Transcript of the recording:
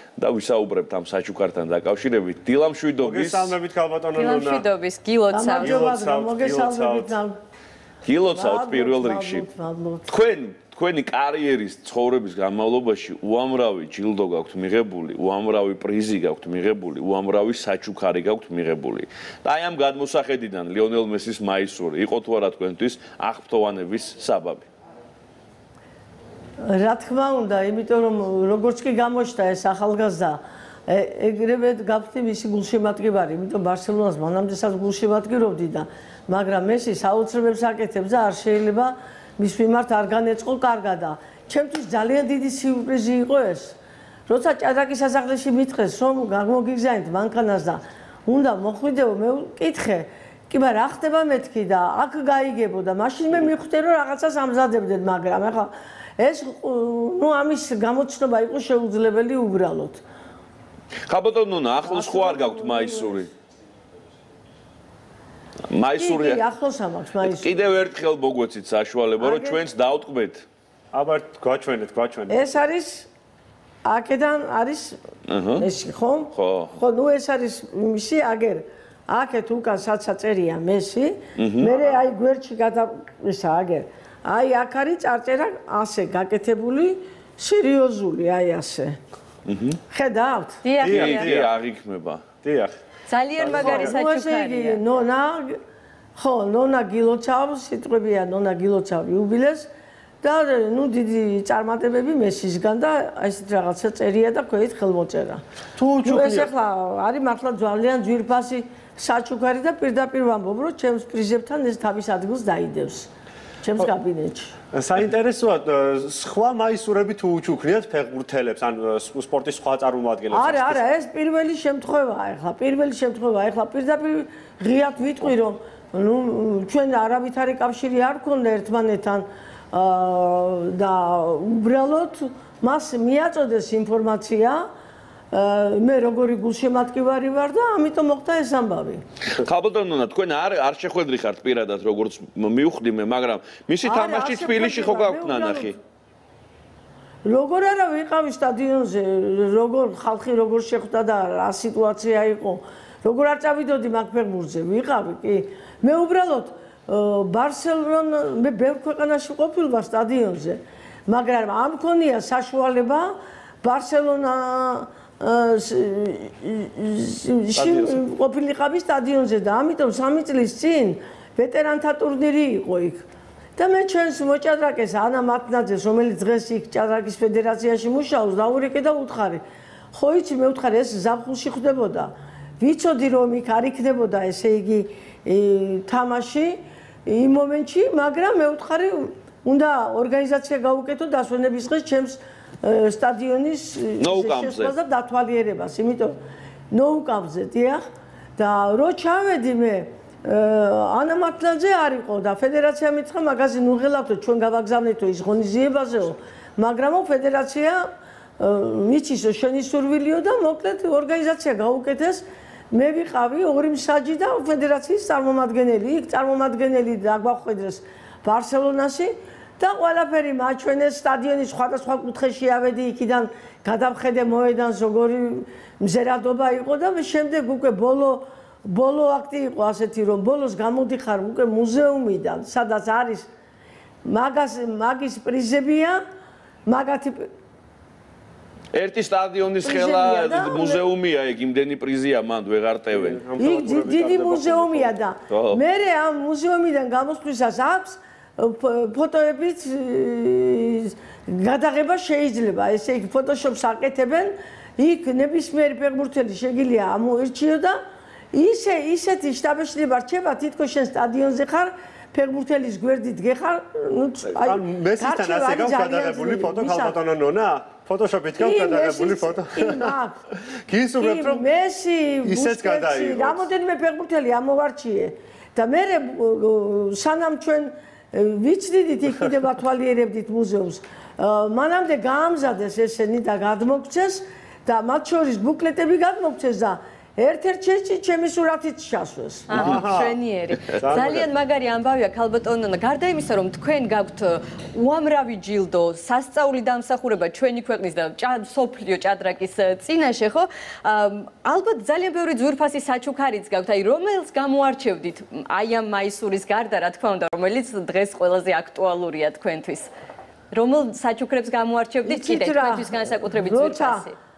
და ვისაუბრებთ ამ საჩუქართან დაკავშირებით. დილამშვიდობის მოგესალმებით ხალბატონო ნონა. დილამშვიდობის გილოცავ მოგესალმებით გილოცავთ. პირველ რიგში. თქვენ თქვენი კარიერის ცხოვრების განმავლობაში უამრავი ჯილდო გაქვთ მიღებული, უამრავი პრიზი გაქვთ მიღებული, უამრავი საჩუქარი გაქვთ მიღებული. და აი ამ გადმოსახედიდან ლიონელ მესის მაისური იყო თუ არა თქვენთვის აღფრთოვანების საბაბი? რა თქმა უნდა, იმიტომ რომ როგორც კი გამოჩნდა ეს ახალგაზრდა ეგრევე გაფთი მისი გულშემატკივარი, იმიტომ ბარსელონას მანამდესაც გულშემატკივრობდი და მაგრამ მესი საოცრებებს აკეთებს და არ შეიძლება მის მიმართ არ განეწყო კარგადა. ჩემთვის ძალიან დიდი სიურპრიზი იყო ეს. როცა ჭადრაკის სასახლეში მითხეს, რომ გამოგიგზავნით მანქანას და უნდა მოხვიდეო, მე ვკითხე, კი მაგრამ რა ხდება მეთქი და აქ გაიგებო და მაშინ მე მიხვდე რომ რაღაცას ამზადებდეთ, მაგრამ ახლა ეს ნუ ამის გამოცნობა იყო შეუძლებელი უბრალოდ. ხაბატონონა, ახლოს ხო არ გაქვთ მაისური? მაისურია. კი, ახლოს ამაქვს მაისური. კიდევ ერთხელ მოგვეცით საშუალება, რომ ჩვენს დაუტყბეთ. აბა გვაჩვენეთ, გვაჩვენეთ. ეს არის აქედან არის ეს ხო? ხო. ხო, ნუ ეს არის მისი აგერ. აქეთ უკან საცა წერია მესი. მე აი გვერდში გადა ისა აგერ. აი აქ არის წარწერა ასე გაკეთებული სერიოზული აი ასე. აჰა. ხედავთ? დიახ, დიახ, აღიქმება. დიახ. ძალიან მაგარი საჩუქარია. ნონა ხო, ნონა გილოცავს, სიტყვებია ნონა გილოცავ იუბილეს და ნუ დიდი წარმატებები მესისგან და ესეთ რაღაცა წერია და ქვეთ ხელმოწერა. თუ ჩუქია. ეს ახლა არის მართლა ძალიან ძვირფასი საჩუქარი და პირდაპირ ვამბობ, რომ ჩემს პრიზებთან ეს თავის ადგილს დაიდევს. ჩემს კაბინეტში. საინტერესოა სხვა მაისურები თუ უჩუქნიათ ფეხბურთელებს ან სპორტის სხვა წარმომადგენლებს? არა, არა, ეს პირველი შემთხვევაა ახლა, პირველი შემთხვევაა ახლა პირდაპირ ღიად ვიტყვი რომ ნუ ჩვენ არავითარი კავშირი არ გქონდა ერთმანეთთან და უბრალოდ მას მიაწოდეს ინფორმაცია მე როგორი გულშემატკივარი ვარ და ამიტომ მოხდა ეს ამბავი. ხაბოდანონა თქვენ არ არ შეხვედრი ხართ პირადად როგორც მივხვდი მე, მაგრამ მისი თამაში თბილისში ხო გაქვთ ნანახი? როგორ არა ვიყავი სტადიონზე, როგორ ხალხი როგორ შეხვდა და რა სიტუაცია იყო? როგორ არ წავიდოდი მაგ ფეხბურთზე? ვიყავი კი. მე უბრალოდ ბარსელონა მე ბევრ ქვეყანაში ყოფილი ვარ სტადიონზე, მაგრამ ამ მქონია საშუალება ბარსელონა ყოფილიყავი სტადიონზე და ამიტომ 3 წლის წინ ვეტერანთა ტურნირი იყო იქ. და მე ჩვენს მოჭადრაკეს ანა მათნაძეს, რომელიც დღეს იქ ჭადრაკის ფედერაციაში მუშაობს, დაურეკე და უთხარი. ხო იცი, მე უთხარი ეს ზაფხულში ხდებოდა. ვიცოდი რომ იქ არ იქნებოდა ესე იგი თამაში იმ მომენტში, მაგრამ მე უთხარი უნდა ორგანიზაცია გაუკეთო დასვენების დღეს ჩემს სტადიონის შესაძლებლობა დათვალიერებას, იმიტომ ნოუკამზე დიახ. და რო ჩავედი მე ანა მართლაძე არ იყო და ფედერაცია მითხრა მაგაზინ უღელავთო ჩვენ გავაგზავნეთო ის ღონისძიებაზეო მაგრამ ფედერაცია მიცისო შენი სურვილიო და მოკლედ ორგანიზაცია გაუკეთეს. მე ვიყავი ორი მსაჯი და ფედერაციის წარმომადგენელი. იქ წარმომადგენელი დაგვახვედრეს ბარსელონაში და ყველაფერი მაჩვენეს სტადიონის სხვადასხვა კუთხეში ავედი იქიდან გადავხედე მოედანს როგორი მზერადობა იყო და შემდეგ უკვე ბოლო ბოლო აქტი იყო ასეთი რომ ბოლოს გამოდიხარ უკვე მუზეუმიდან სადაც არის მაგას მაგის პრიზებია მაგათი ერთი სტადიონის ხელა მუზეუმია ეგ იმდენი პრიზია მანდ ვეღარტევენ. იქ დიდი მუზეუმია და მე ამ მუზეუმიდან გამოსვლისას აქვს ფოტოებით გადაღება შეიძლება. ესე იგი ფოტოშოპს აკეთებენ იქ ნებისმიერი ფეხბურთელი შეგიძლია ამოერჩიო და ისე ისეთი შტაბეშლება რჩება თითქოს შენ სტადიონზე ხარ ფეხბურთელის გვერდით გეხარ ნუ აი მესისთან ასე გადაღებული ფოტო ხალბატონო ნონა ფოტოშოპით გადაღებული ფოტო. კი გისურვებთ რომ მესი ისეც გადაიღოს რამოდენიმე ფეხბურთელი ამოვარჩიე და მე სანამ ჩვენ ვიცდით იქ კიდევ ათვალიერებდით მუზეუმს. მანამდე გაამზადეს ესენი და გადმოგცეს და მათ შორის ბუკლეტები გადმოგცეს და ერთ-ერთ შეჭი ჩემი სურათით ჩასვეს. აჰა, შვენიერი. ძალიან მაგარი ამბავია ქალბატონო, გარდა იმისა, რომ თქვენ გაქვთ უამრავი ჯილდო, სასწაული დამსახურება ჩვენი ქვეყნის და სოფლიო ჭადრაკის წინაშე, ხო? ალბათ ძალიან ბევრი ძვირფასი საჩუქარიც გაქვთ, აი რომელს გამოარჩევდით აი ამ მაისურის გარდა, რა თქმა უნდა, რომელიც დღეს ყველაზე აქტუალურია თქვენთვის. რომელ საჩუქრებს გამოარჩევდით კიდე თქვენთვის განსაკუთრებით ძვირფასი?